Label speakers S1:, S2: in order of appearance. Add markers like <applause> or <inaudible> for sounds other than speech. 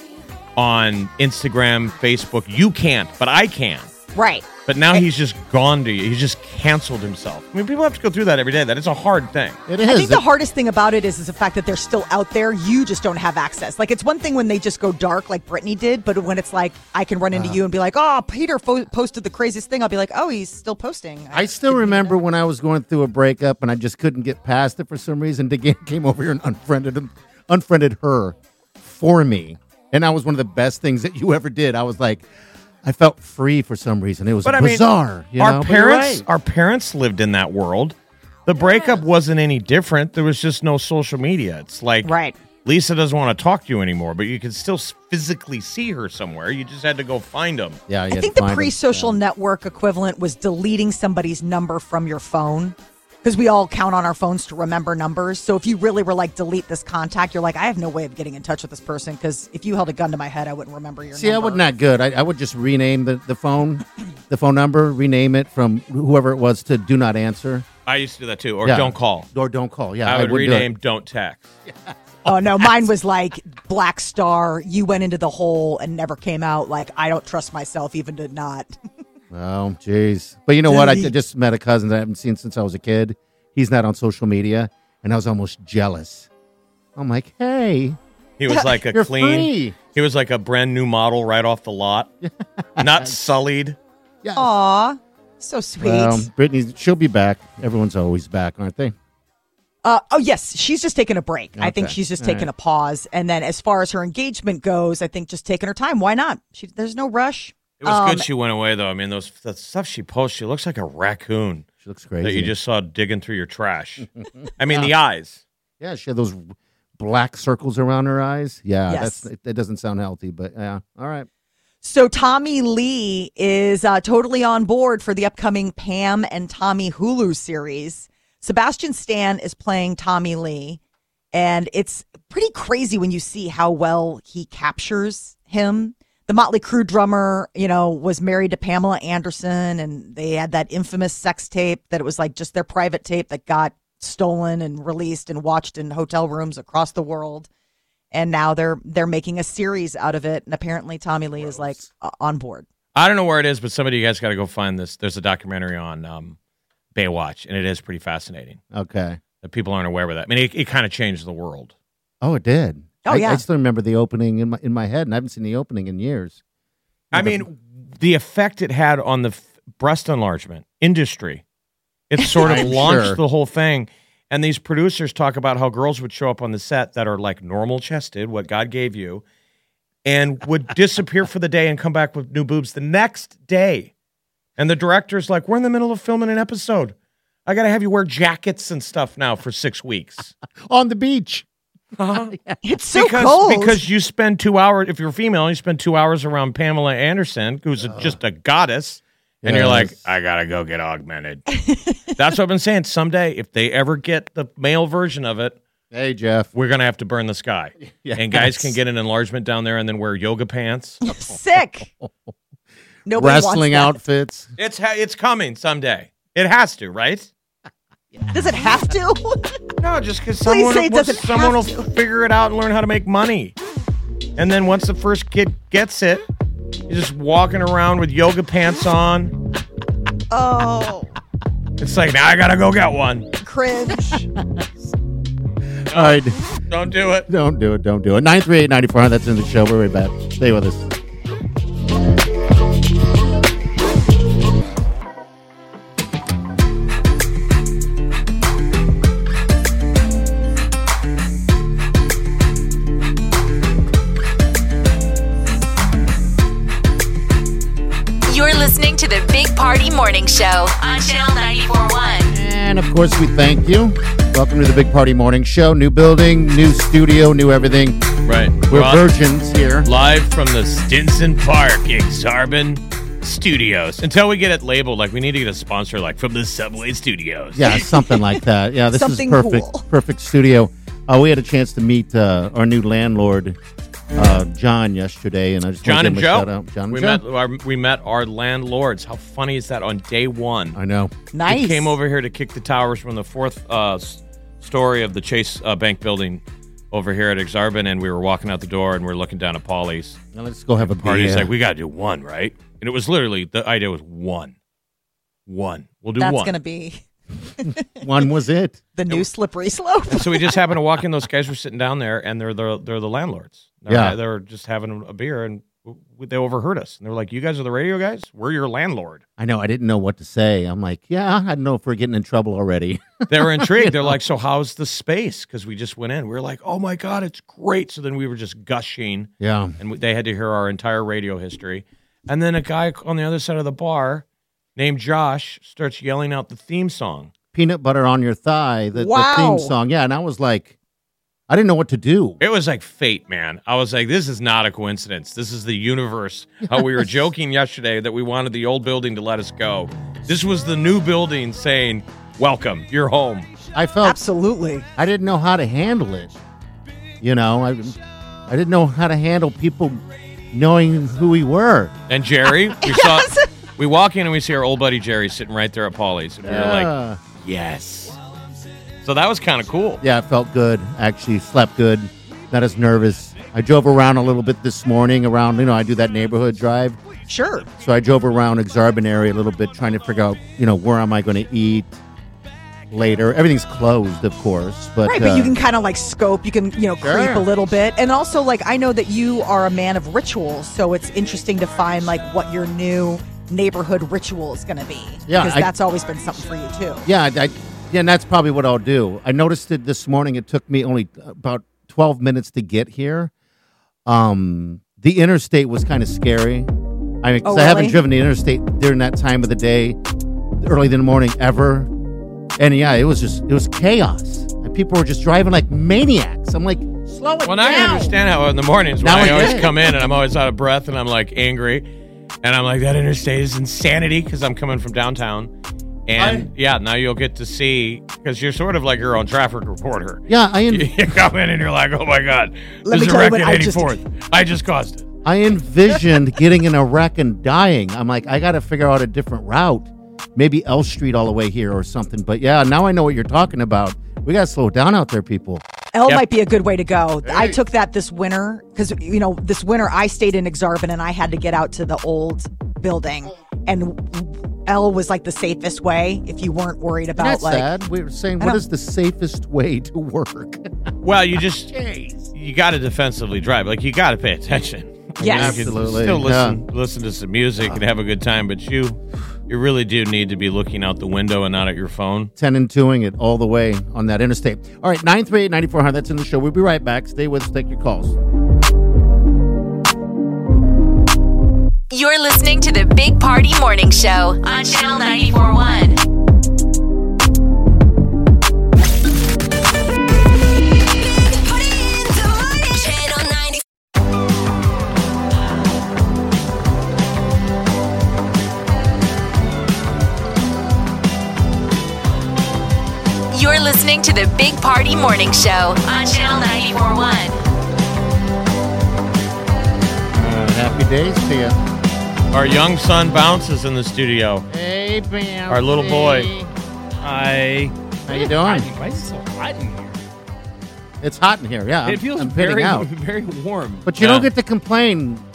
S1: on Instagram, Facebook. You can't, but I can.
S2: Right.
S1: But now he's just gone to you. He's just canceled himself. I mean, people have to go through that every day. That is a hard thing.
S3: It
S2: I think the hardest thing about it is is the fact that they're still out there. You just don't have access. Like it's one thing when they just go dark, like Britney did, but when it's like I can run into
S3: Uh-huh.
S2: you and be like, "Oh, Peter fo- posted the craziest thing," I'll be like, "Oh, he's still posting."
S3: I still remember when I was going through a breakup and I just couldn't get past it for some reason. DeGan <laughs> came over here and unfriended him, unfriended her for me, and that was one of the best things that you ever did. I was like, I felt free for some reason. It was
S1: But I mean,
S3: bizarre. you
S1: our
S3: know? But you're
S1: parents,
S3: right.
S1: our parents lived in that world. The breakup wasn't any different. There was just no social media. It's like right. Lisa doesn't want to talk to you anymore, but you can still physically see her somewhere. You just had to go find them.
S3: Yeah,
S2: I think the pre-social network equivalent was deleting somebody's number from your phone because we all count on our phones to remember numbers. So if you really were like, "Delete this contact," you're like, "I have no way of getting in touch with this person," because if you held a gun to my head, I wouldn't remember your
S3: See, I wasn't that good. I, I would just rename the, the phone, the phone number, rename it from whoever it was to do not answer.
S1: I used to do that too, or
S3: Yeah.
S1: don't call,
S3: or don't call. Yeah,
S1: I
S3: I
S1: would
S3: would do it.
S1: rename don't text.
S2: Oh no, mine was like Black Star. You went into the hole and never came out. Like I don't trust myself even to not.
S3: Oh, jeez. But you know what? I
S2: Delete.
S3: just met a cousin that I haven't seen since I was a kid. He's not on social media, and I was almost jealous. I'm like, hey.
S1: He
S3: <laughs>
S1: was like a
S3: You're
S1: clean.
S3: free.
S1: He was like a brand new model right off the
S3: <laughs>
S1: lot, not sullied.
S2: Aw, so sweet.
S3: Well, Um, Brittany, she'll be back. Everyone's always back, aren't they?
S2: Uh, oh yes, she's just taking a break. I think
S3: Okay.
S2: she's just
S3: All
S2: taking
S3: right.
S2: a pause. And then as far as her engagement goes, I think just taking her time. Why not? She, there's no rush.
S1: It was
S2: Um,
S1: good she went away though. I mean, those that stuff she posts, she looks like a raccoon. She
S3: looks
S1: That
S3: crazy.
S1: you just saw digging through your trash. I mean, the eyes.
S3: Yeah, she had those black circles around her eyes. Yeah,
S2: Yes.
S3: that's that doesn't sound healthy, but yeah. All right.
S2: So Tommy Lee is uh, totally on board for the upcoming Pam and Tommy Hulu series. Sebastian Stan is playing Tommy Lee, and it's pretty crazy when you see how well he captures him. The Motley Crue drummer, you know, was married to Pamela Anderson, and they had that infamous sex tape that it was like just their private tape that got stolen and released and watched in hotel rooms across the world and now they're they're making a series out of it and apparently tommy lee is like uh, on board
S1: I don't know where it is, but somebody you guys got to go find this. There's a documentary on um, Baywatch, and it is pretty fascinating.
S3: Okay.
S1: That people aren't aware of that. I mean, it, it kind of changed the world.
S3: Oh, it did.
S1: Oh,
S3: I, I
S1: yeah.
S3: still remember the opening in my in my head, and I haven't seen the opening in years.
S1: I mean, the effect it had on the f- breast enlargement industry. It sort of
S3: I'm
S1: launched
S3: sure.
S1: the whole thing. And these producers talk about how girls would show up on the set that are like normal chested, what God gave you, and would disappear for the day and come back with new boobs the next day. And the director's like, We're in the middle of filming an episode. I got to have you wear jackets and stuff now for six weeks.
S3: on the beach.
S2: It's so
S1: because,
S2: cold. <laughs>
S1: Because you spend two hours, if you're female, you spend two hours around Pamela Anderson, who's a, just a goddess, and you're like, I gotta go get augmented. <laughs> That's what I've been saying. Someday, if they ever get the male version of it,
S3: hey Jeff,
S1: we're gonna have to burn the <laughs> sky, and guys can get an enlargement down there and then wear yoga pants.
S2: sick nobody
S3: Wrestling
S2: wants
S3: outfits.
S1: it's ha- it's coming someday. It has to, right?
S2: that. does it have to <laughs>
S1: no just because
S2: Please
S1: Someone,
S2: say it
S1: will,
S2: doesn't
S1: someone will
S2: have to.
S1: figure it out and learn how to make money. And then once the first kid gets it, you're just walking around with yoga pants on.
S2: oh
S1: It's like, now I gotta go get one.
S3: <laughs>
S2: cringe
S3: All right.
S1: Don't do it.
S3: Don't do it. Don't do it. 938 9400. That's in the show. We're right back. Stay with us.
S4: You're listening to the Big Party Morning Show on Channel 941.
S3: And of course, we thank you. Welcome to the Big Party Morning Show. New building, new studio, new everything.
S1: Right.
S3: We're
S1: Rob-
S3: virgins here.
S1: Live from the Stinson Park Exarban Studios. Until we get it labeled, like we need to get a sponsor, like from the Subway Studios.
S3: Yeah, something like that. Yeah, this
S1: Something
S3: is perfect. Perfect studio. Uh, we had a chance to meet uh, our new landlord, uh, John, yesterday, and I just
S1: John
S3: want to
S1: and
S3: give him
S1: Joe.
S3: a shout out. John and
S1: we
S3: Joe.
S1: met our we met our landlords. How funny is that? On day one,
S3: I know.
S1: Nice. He came over here to kick the towers from the fourth uh, s- story of the Chase uh, Bank building over here at Exarban, and we were walking out the door and we are looking down at Polly's.
S3: Now let's go have a
S1: party. He's
S3: beer.
S1: like, we got to do one, right? And it was literally the idea was one, one. We'll do
S2: that's
S1: one.
S2: gonna be
S3: One was it.
S2: the new slippery slope
S1: And so we just happened to walk in. Those guys were sitting down there, and they're the they're the landlords. They're,
S3: Yeah.
S1: they're just having a beer, and w- they overheard us, and they were like, "You guys are the radio guys. We're your landlord."
S3: I know. I didn't know what to say. I'm like, yeah, I don't know if we're getting in trouble already. <laughs>
S1: They were intrigued. They're like, "So how's the space?" Because we just went in. We were like, "Oh my god, it's great!" So then we were just gushing.
S3: Yeah.
S1: and we, they had to hear our entire radio history. And then a guy on the other side of the bar, named Josh, starts yelling out the theme song.
S3: Peanut butter on your thigh, the,
S1: Wow.
S3: the theme song. Yeah, and I was like, I didn't know what to do.
S1: It was like fate, man. I was like, this is not a coincidence. This is the universe. How we were joking yesterday that we wanted the old building to let us go. This was the new building saying, welcome, you're home.
S3: I felt
S2: absolutely.
S3: I didn't know how to handle it. You know, I I didn't know how to handle people knowing who we were.
S1: And Jerry, we saw, we walk in and we see our old buddy Jerry sitting right there at Polly's. And we were
S3: Yeah.
S1: like, yes. So that was kind of cool.
S3: Yeah, it felt good. Actually, slept good. Not as nervous. I drove around a little bit this morning. Around, you know, I do that neighborhood drive.
S2: Sure.
S3: So I drove around Exarban area a little bit, trying to figure out, you know, where am I going to eat later. Everything's closed, of course, but
S2: right, but
S3: uh,
S2: you can kind of like scope. You can you know creep
S3: Sure.
S2: a little bit, and also like I know that you are a man of rituals, so it's interesting to find like what your new neighborhood ritual is going to be.
S3: Yeah,
S2: because
S3: I-
S2: that's always been something for you too.
S3: Yeah, I, I- yeah, and that's probably what I'll do. I noticed it this morning. It took me only about twelve minutes to get here. Um, the interstate was kind of scary. I mean,
S2: Oh,
S3: 'cause I haven't
S2: really?
S3: driven the interstate during that time of the day, early in the morning ever. And yeah, it was just it was chaos. And people were just driving like maniacs. I'm like, slow it
S1: well, now
S3: down.
S1: I understand how in the mornings when
S3: Now
S1: I
S3: I
S1: always
S3: get it.
S1: come in and I'm always out of breath and I'm like angry, and I'm like that interstate is insanity because I'm coming from downtown, and yeah, now you'll get to see because you're sort of like your own traffic reporter. <laughs>
S3: Yeah, I en-
S1: you come in and you're like, oh my god,
S3: Let me
S1: there's a
S3: tell you
S1: wreck
S3: what
S1: at
S3: I just-
S1: 84th. I just caused it.
S3: I envisioned getting in a wreck and dying. I'm like, I got to figure out a different route, maybe L Street all the way here or something. But yeah, now I know what you're talking about. We got to slow down out there, people.
S2: L might be a good way to go. I took that this winter because you know this winter I stayed in Exarban and I had to get out to the old building, and L was like the safest way if you weren't worried about
S3: That's
S2: like
S3: sad. We were saying,
S2: I
S3: what
S2: don't-
S3: is the safest way to work? <laughs>
S1: Well, you just you got to defensively drive. Like you got to pay attention. <laughs> I mean,
S3: Yes.
S1: you can
S3: Absolutely,
S1: Still listen listen to some music and have a good time, but you you really do need to be looking out the window and not at your phone.
S3: 10 and 2ing it all the way on that interstate. All right, 938 9400. That's in the show. We'll be right back. Stay with us. Take your calls.
S4: You're listening to the Big Party Morning Show on Channel 941. You're listening to the Big Party Morning Show on Channel 941.
S3: happy days to you.
S1: Our young son bounces in the studio.
S3: Hey, Bam.
S1: Our little boy. Hi.
S3: How you doing?
S5: Why is it so hot in here?
S3: It's hot in here. Yeah.
S5: it feels
S3: I'm, I'm pitting
S5: very, <laughs>
S3: out.
S5: very warm.
S3: But you don't get to complain